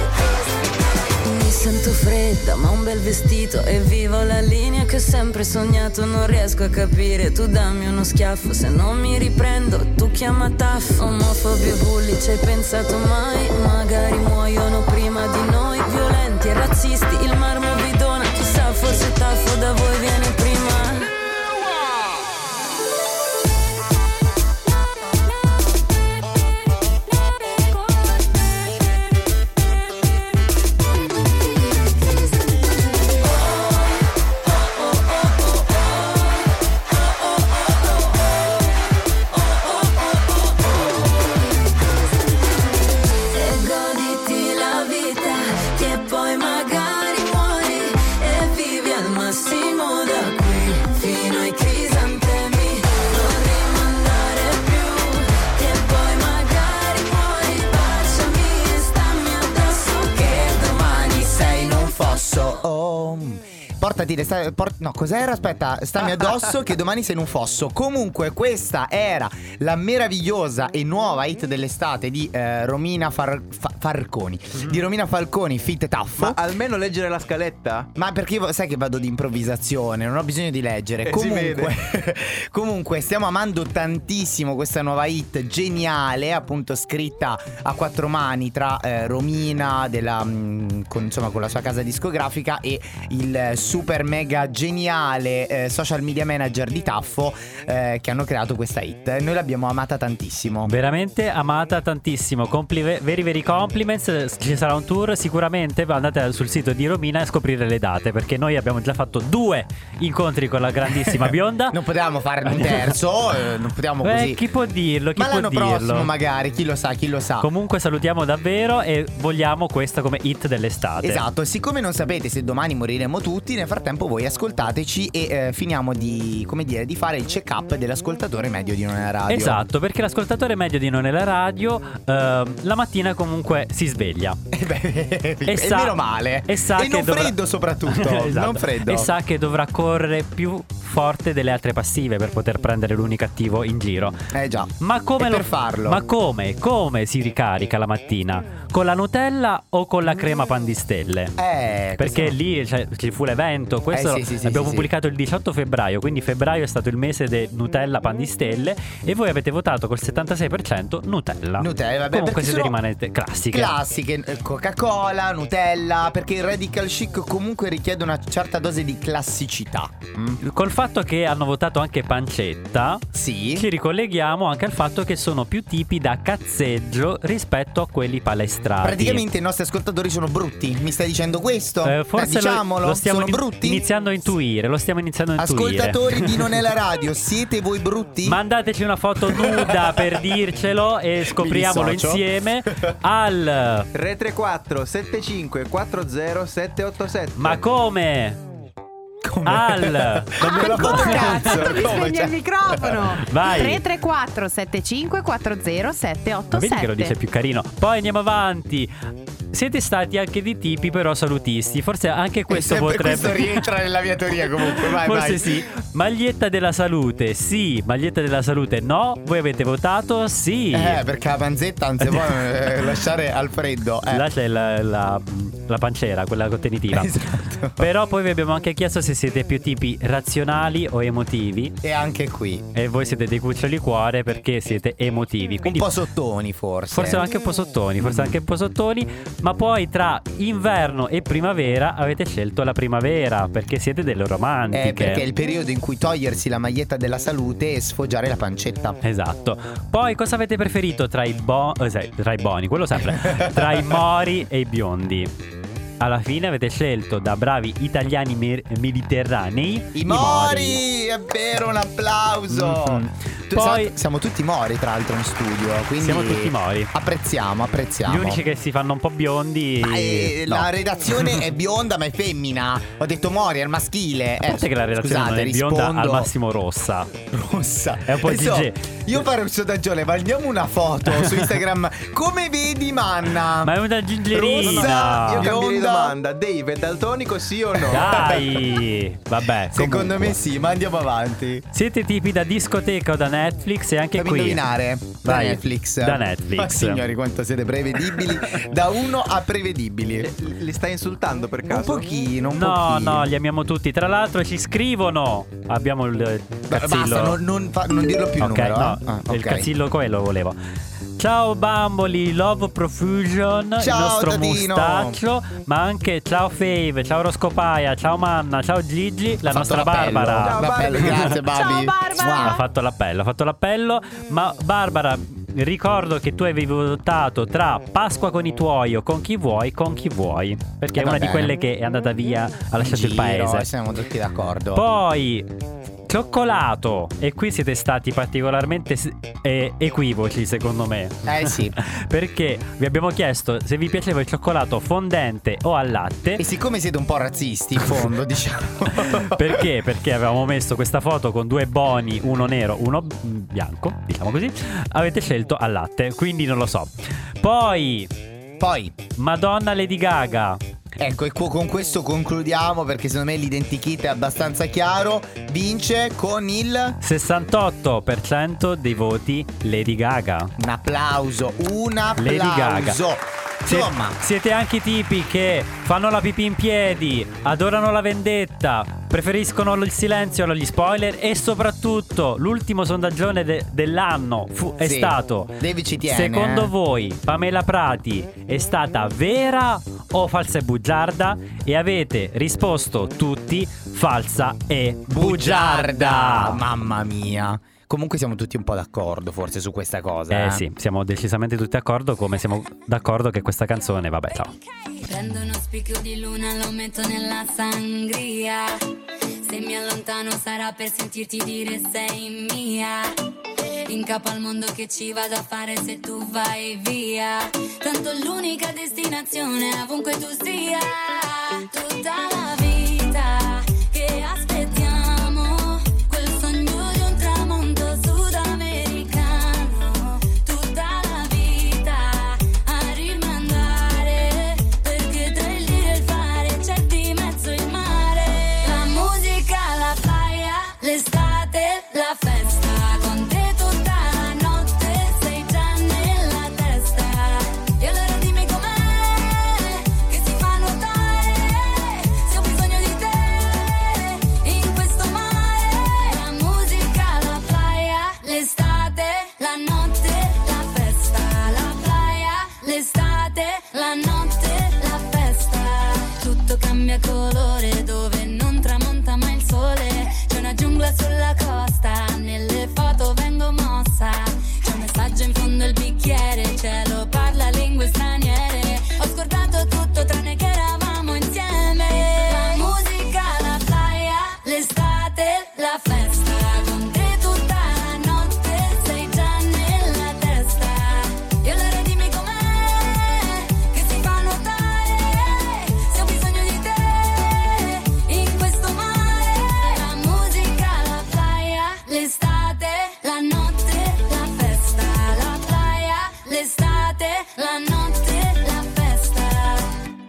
Mi sento fredda, ma un bel vestito e vivo la linea che ho sempre sognato. Non riesco a capire, tu dammi uno schiaffo. Se non mi riprendo, tu chiama taffo. Omofobi e bulli, ci hai pensato mai? Magari muoiono prima di noi. Violenti e razzisti, il marmo vi dona. Chissà, forse taffo da voi viene prima. E goditi la vita, che poi magari muori e vivi al massimo da qui fino ai crisantemi. Non rimandare più, che poi magari muori. Baciami e stammi addosso, che domani sei in un Non fosso. Oh. Portati le sta- por- no, cos'era? Aspetta, stammi addosso che domani sei in un fosso. Comunque, questa era la meravigliosa e nuova hit dell'estate di eh, Romina Far- Fa- Farconi. Di Romina Falconi, fit taffo. Mm-hmm. Ma Ma, almeno leggere la scaletta? perché io sai che vado di improvvisazione, non ho bisogno di leggere. Eh, si comunque, comunque, stiamo amando tantissimo questa nuova hit geniale, appunto scritta a quattro mani tra eh, Romina, della, mm, con, insomma, con la sua casa discografica, e il eh, super mega geniale eh, social media manager di Taffo eh, che hanno creato questa hit. Eh, Noi l'abbiamo amata tantissimo. Veramente amata tantissimo. Compli- ve- veri veri compliments. Ci sarà un tour. Sicuramente andate sul sito di Romina e scoprire le date. Perché noi abbiamo già fatto due incontri con la grandissima bionda. Non potevamo farne un terzo, eh, non potevamo Beh, così. chi può dirlo? Chi Ma può l'anno dirlo? prossimo magari, chi lo sa, chi lo sa. Comunque salutiamo davvero e vogliamo questa come hit dell'estate. Esatto, siccome non sapete se domani moriremo tutti, nel frattempo voi ascoltateci e eh, finiamo di, come dire, di fare il check-up dell'ascoltatore medio di Non è Radio. Esatto, perché l'ascoltatore medio di Non è la radio ehm, la mattina comunque si sveglia. E, beh, E e sa- meno male. E, sa E che non dovrà- freddo soprattutto. Esatto. Non freddo. E sa che dovrà correre più forte delle altre passive per poter prendere l'unicattivo in giro. Eh già. Ma come E lo- per farlo? Ma come? Come si ricarica la mattina? Con la Nutella o con la crema pan di stelle? Eh, Perché questo- lì cioè, ci fu l'evento, questo sì, sì, sì, l'abbiamo sì, sì. pubblicato il 18 febbraio, quindi febbraio è stato il mese del Nutella pan di stelle e voi avete votato col 76% Nutella. Nutella, vabbè, Comunque perché siete sono rimanete classiche. Classiche, eh, Coca-Cola, Nutella, perché il radical chic comunque richiede una certa dose di classicità. Ah, Mm? Col fatto che hanno votato anche pancetta, Sì. ci ricolleghiamo anche al fatto che sono più tipi da cazzeggio rispetto a quelli palestrati. Praticamente i nostri ascoltatori sono brutti. Mi stai dicendo questo? Eh, Dai, forse lo- diciamolo, lo, stiamo sono in- brutti. iniziando a intuire, lo stiamo iniziando a intuire. Ascoltatori di Non è la radio, siete voi brutti? Mandateci una foto nuda per dircelo e scopriamolo Mi dissocio. insieme al Re 34 75 40 787 Ma come? Come? Al- Non me la foto cazzo, Mi come, spegne cioè? il microfono Vai. 334 75 40 787 Vedi che lo dice più carino. Poi andiamo avanti. Siete stati anche di tipi però salutisti. Forse anche questo Sempre potrebbe questo rientra nella mia teoria comunque, vai, Forse vai. sì. Maglietta della salute, sì. Maglietta della salute, no. Voi avete votato, sì. Eh, perché la panzetta non si può eh, lasciare al freddo. Eh. Là c'è la, la- la pancera, quella contenitiva. Esatto. Però poi vi abbiamo anche chiesto se siete più tipi razionali o emotivi. E anche qui. E voi siete dei cuccioli cuore perché siete emotivi. Un Quindi po' sottoni forse. forse anche un po' sottoni, forse anche un po' sottoni. ma poi tra inverno e primavera avete scelto la primavera perché siete delle romantiche. Eh, perché è il periodo in cui togliersi la maglietta della salute e sfoggiare la pancetta. Esatto. Poi cosa avete preferito tra i, bo- eh, sai, tra i boni, quello sempre, tra i mori e i biondi? Alla fine avete scelto da bravi italiani mer- mediterranei I mori! Mm-hmm. È vero, un applauso! Mhm. Tu- Poi- sa- siamo tutti mori, tra l'altro, in studio. Quindi Siamo tutti mori. Apprezziamo, apprezziamo. Gli unici che si fanno un po' biondi. Ma, eh, no. La redazione è bionda ma è femmina. Ho detto Mori, è il maschile. A parte che la relazione Eh, scusate, non è bionda, rispondo- al massimo rossa. rossa. È un po' Adesso, GG. Io farò un sondaggione, mandiamo una foto su Instagram. Come vedi, Manna? Ma è Rossa, una Io gingerina. io- cambierei Bionda. domanda. Dave è daltonico sì o no? Dai, vabbè. Secondo comunque. me sì, ma andiamo avanti. Siete tipi da discoteca o da Netflix e anche Fammi qui. indovinare da Vai. Netflix. Da Netflix. Ma signori, quanto siete prevedibili. da uno a prevedibili. Li stai insultando per Un caso? pochino, un No, pochino. no, li amiamo tutti. Tra l'altro ci scrivono. Abbiamo il eh, Beh, cazzillo. Basta, non, non fa- non dirlo più il ok, numero. no, eh. Ah, il ok. cazzillo quello volevo. Ciao bamboli, love profusion, Ciao, il nostro Dadino. mustaccio, ma anche ciao Fave, ciao Roscopaia, ciao Manna, ciao Gigi, la Ho fatto nostra l'appello. Barbara. Ciao, L'appello, Barbara. grazie Babi. Ciao, Barbara. Ha Wow. fatto l'appello, ha fatto l'appello. Ma Barbara, ricordo che tu avevi votato tra Pasqua con i tuoi o con chi vuoi, con chi vuoi. Perché Eh, è va una di bene. quelle che è andata via, ha lasciato il Giro, paese. Siamo tutti d'accordo. Poi cioccolato. E qui siete stati particolarmente s- eh, equivoci, secondo me. eh sì. Perché vi abbiamo chiesto se vi piaceva il cioccolato fondente o al latte. E siccome siete un po' razzisti in fondo, diciamo. Perché? Perché avevamo messo questa foto con due boni, uno nero, uno bianco, diciamo così. Avete scelto al latte, quindi non lo so. Poi, Poi, Madonna Lady Gaga. ecco, e co- con questo concludiamo perché secondo me l'identikit è abbastanza chiaro. Vince con il 68% dei voti Lady Gaga. un applauso, un Lady Gaga. applauso. Sie- Insomma, siete anche i tipi che fanno la pipì in piedi, adorano la vendetta, preferiscono il silenzio agli spoiler e soprattutto l'ultimo sondaggione de- dell'anno fu- è Sì, stato David ci tiene, Secondo eh. voi Pamela Prati è stata vera o falsa e bugiarda? E avete risposto tutti falsa e bugiarda. mamma mia. Comunque siamo tutti un po' d'accordo forse su questa cosa. Eh sì, siamo decisamente tutti d'accordo come siamo d'accordo che questa canzone, vabbè, ciao. Prendo uno spicchio di luna, lo metto nella sangria. Se mi allontano sarà per sentirti dire sei mia. In capo al mondo che ci vado a fare se tu vai via. Tanto l'unica destinazione è ovunque tu sia. Tutta la vita che aspettiamo. Quel sogno di un tramonto sudamericano. Tutta la vita a rimandare perché tra il dire e il fare c'è di mezzo il mare la musica, la paia, l'estate, la festa con te tutta la notte sei già nella testa e allora dimmi com'è che si fa notare se ho bisogno di te in questo mare la musica, la paia, l'estate, la notte, la festa la playa, l'estate, la notte, la festa. Tutto cambia colore dove non tramonta mai il sole. C'è una giungla sulla costa, nelle foto vengo mossa. C'è un messaggio in fondo al bicchiere, il cielo parla lingue straniere. Ho scordato tutto tranne che eravamo insieme. La musica, la playa, l'estate, la festa. Con te tutta la notte sei già nella testa. E allora dimmi com'è che si fa notare se ho bisogno di te in questo mare. La musica, la playa, l'estate, la notte, la festa. La playa, l'estate, la notte, la festa